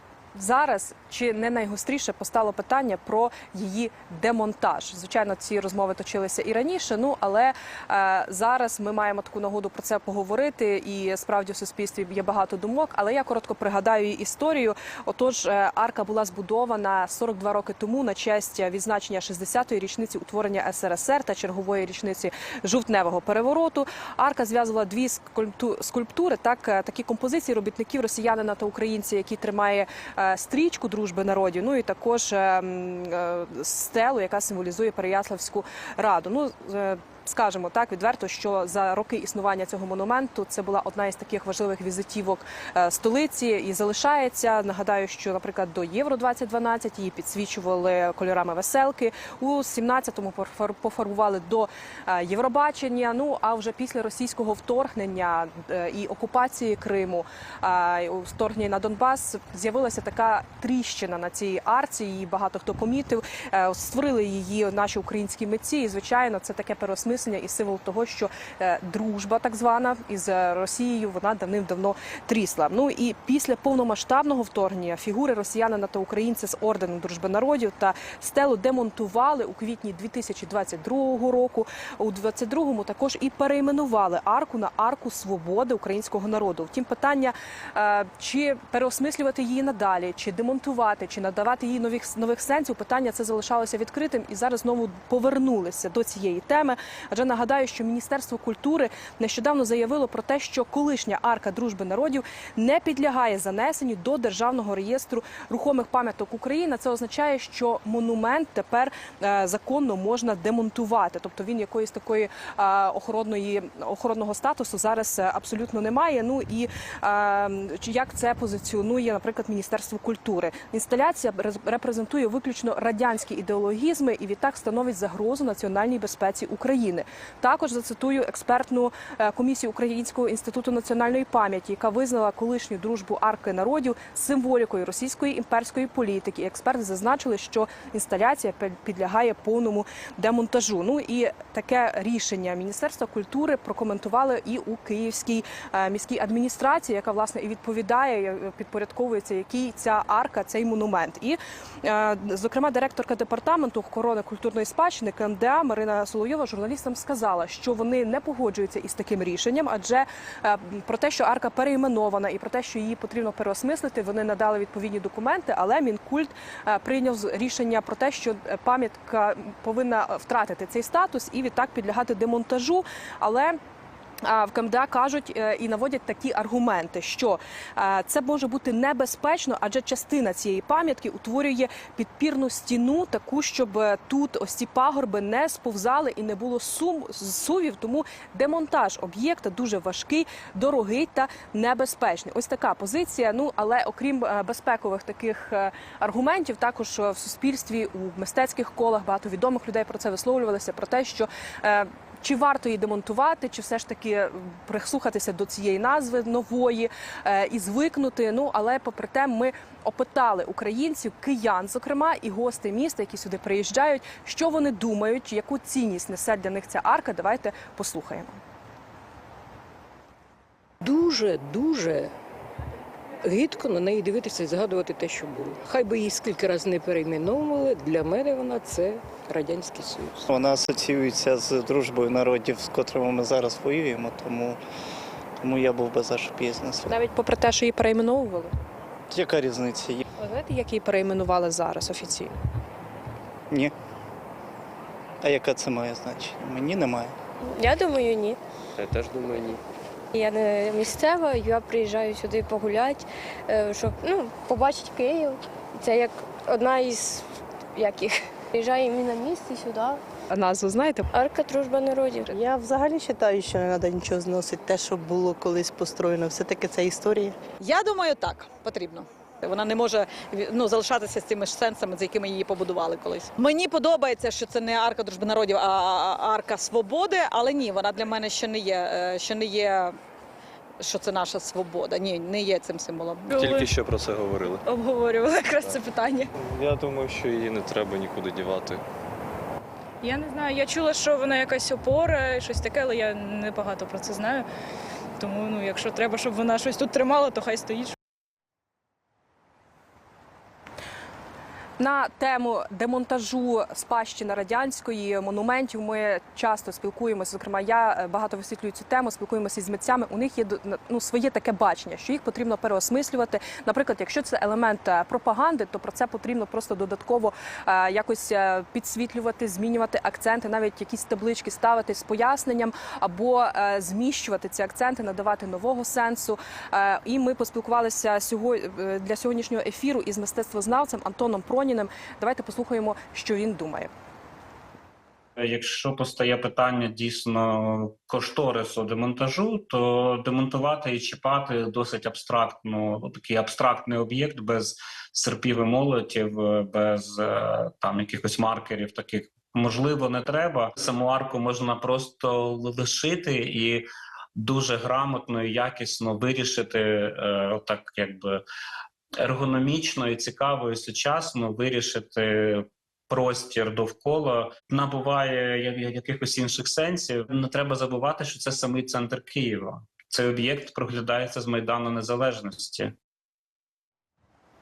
зараз чи не найгостріше постало питання про її демонтаж. Звичайно, ці розмови точилися і раніше. Ну але е, зараз ми маємо таку нагоду про це поговорити. І справді в суспільстві є багато думок. Але я коротко пригадаю її історію. Отож, е, арка була збудована 42 роки тому на честь відзначення 60-ї річниці утворення СРСР та чергової річниці жовтневого перевороту. Арка зв'язувала дві скульпту- скульптури, так е, такі композиції робітників росіянина та українці, які тримає е, стрічку дружби народів. Ну і також е, м, е, стелу, яка символізує Переяславську раду. Ну е, Скажемо так відверто, що за роки існування цього монументу це була одна із таких важливих візитівок е, столиці і залишається. Нагадаю, що, наприклад, до Євро 2012 її підсвічували кольорами веселки. У 17-му пофар- пофарбували до е, Євробачення. Ну а вже після російського вторгнення е, і окупації Криму у вторгненні на Донбас з'явилася така тріщина на цій арці. Її багато хто помітив. Створили її наші українські митці. І звичайно, це таке переосмислення і символ того, що е, дружба, так звана, із е, Росією, вона давним-давно трісла. Ну і після повномасштабного вторгнення фігури росіянина та українця з ордену дружби народів та стелу демонтували у квітні 2022 року. У 22-му також і перейменували арку на арку свободи українського народу. Втім, питання е, чи переосмислювати її надалі, чи демонтувати, чи надавати їй нових нових сенсів. Питання це залишалося відкритим і зараз знову повернулися до цієї теми. Адже нагадаю, що Міністерство культури нещодавно заявило про те, що колишня арка дружби народів не підлягає занесенню до державного реєстру рухомих пам'яток України. Це означає, що монумент тепер е, законно можна демонтувати. Тобто він якоїсь такої е, охоронної охоронного статусу зараз е, абсолютно немає. Ну і як це позиціонує, наприклад, Міністерство культури. Інсталяція рез- репрезентує виключно радянські ідеологізми і відтак становить загрозу національній безпеці України. Також зацитую експертну е, комісію Українського інституту національної пам'яті, яка визнала колишню дружбу арки народів символікою російської імперської політики. І експерти зазначили, що інсталяція підлягає повному демонтажу. Ну і таке рішення Міністерства культури прокоментували і у Київській е, міській адміністрації, яка власне і відповідає, е, підпорядковується, який ця арка, цей монумент. І зокрема, директорка департаменту охорони культурної спадщини КМДА Марина Соловйова журналістам сказала, що вони не погоджуються із таким рішенням, адже е, про те, що арка переіменована, і про те, що її потрібно переосмислити, вони надали відповідні документи. Але мінкульт е, прийняв рішення про те, що е, пам'ятка повинна втратити цей статус і відтак підлягати демонтажу. Але В КМДА кажуть е, і наводять такі аргументи, що е, це може бути небезпечно, адже частина цієї пам'ятки утворює підпірну стіну, таку, щоб е, тут ось ці пагорби не сповзали і не було сум сувів. Тому демонтаж об'єкта дуже важкий, дорогий та небезпечний. Ось така позиція. Ну але окрім безпекових таких аргументів, також в суспільстві у мистецьких колах багато відомих людей про це висловлювалися про те, що чи варто її демонтувати, чи все ж таки прислухатися до цієї назви нової е, і звикнути. Ну але попри те, ми опитали українців, киян, зокрема, і гостей міста, які сюди приїжджають, що вони думають, яку цінність несе для них ця арка. Давайте послухаємо. дуже дуже гидко на неї дивитися і згадувати те, що було. Хай би її скільки разів не перейменовували. Для мене вона це радянський союз. Вона асоціюється з дружбою народів, з котрими ми зараз воюємо, тому, тому я був би за щоб її знесли. Навіть попри те, що її перейменовували. Яка різниця є? Ви знаєте, як її перейменували зараз офіційно? Ні. А яке це має значення? Мені немає. Я думаю, ні. Я теж думаю, ні. Я не місцева, я приїжджаю сюди погуляти, е, щоб ну, побачити Київ. Це як одна із яких. Приїжджаю і на місце сюди. А назву знаєте? Арка дружба народів. Я взагалі вважаю, що не треба нічого зносити. Те, що було колись построєно, все-таки це історія. Я думаю, так потрібно. Вона не може ну, залишатися з цими ж сенсами, за якими її побудували колись. Мені подобається, що це не арка дружби народів, а арка свободи. Але ні, вона для мене ще не є. е, Ще не є. Що це наша свобода? Ні, не є цим символом. Тільки що про це говорили. Обговорювали якраз це питання. Я думаю, що її не треба нікуди дівати. Я не знаю. Я чула, що вона якась опора, щось таке, але я не багато про це знаю. Тому, ну, якщо треба, щоб вона щось тут тримала, то хай стоїть. На тему демонтажу спадщини радянської монументів ми часто спілкуємося. Зокрема, я е, багато висвітлюю цю тему, спілкуємося із митцями. У них є ну, своє таке бачення, що їх потрібно переосмислювати. Наприклад, якщо це елемент е, пропаганди, то про це потрібно просто додатково е, якось підсвітлювати, змінювати акценти, навіть якісь таблички ставити з поясненням або зміщувати ці акценти, надавати нового сенсу. І ми поспілкувалися сьогодні для сьогоднішнього ефіру із мистецтвознавцем Антоном Проніним. Давайте послухаємо, що він думає. Якщо постає питання дійсно кошторису демонтажу, то демонтувати і чіпати досить абстрактно, такий абстрактний об'єкт без серпів і молотів, без е, там якихось маркерів таких. Можливо, не треба. Саму арку можна просто лишити і дуже грамотно і якісно вирішити, е, отак якби ергономічно і цікаво, і сучасно вирішити простір довкола набуває якихось інших сенсів. Не треба забувати, що це самий центр Києва. Цей об'єкт проглядається з майдану незалежності.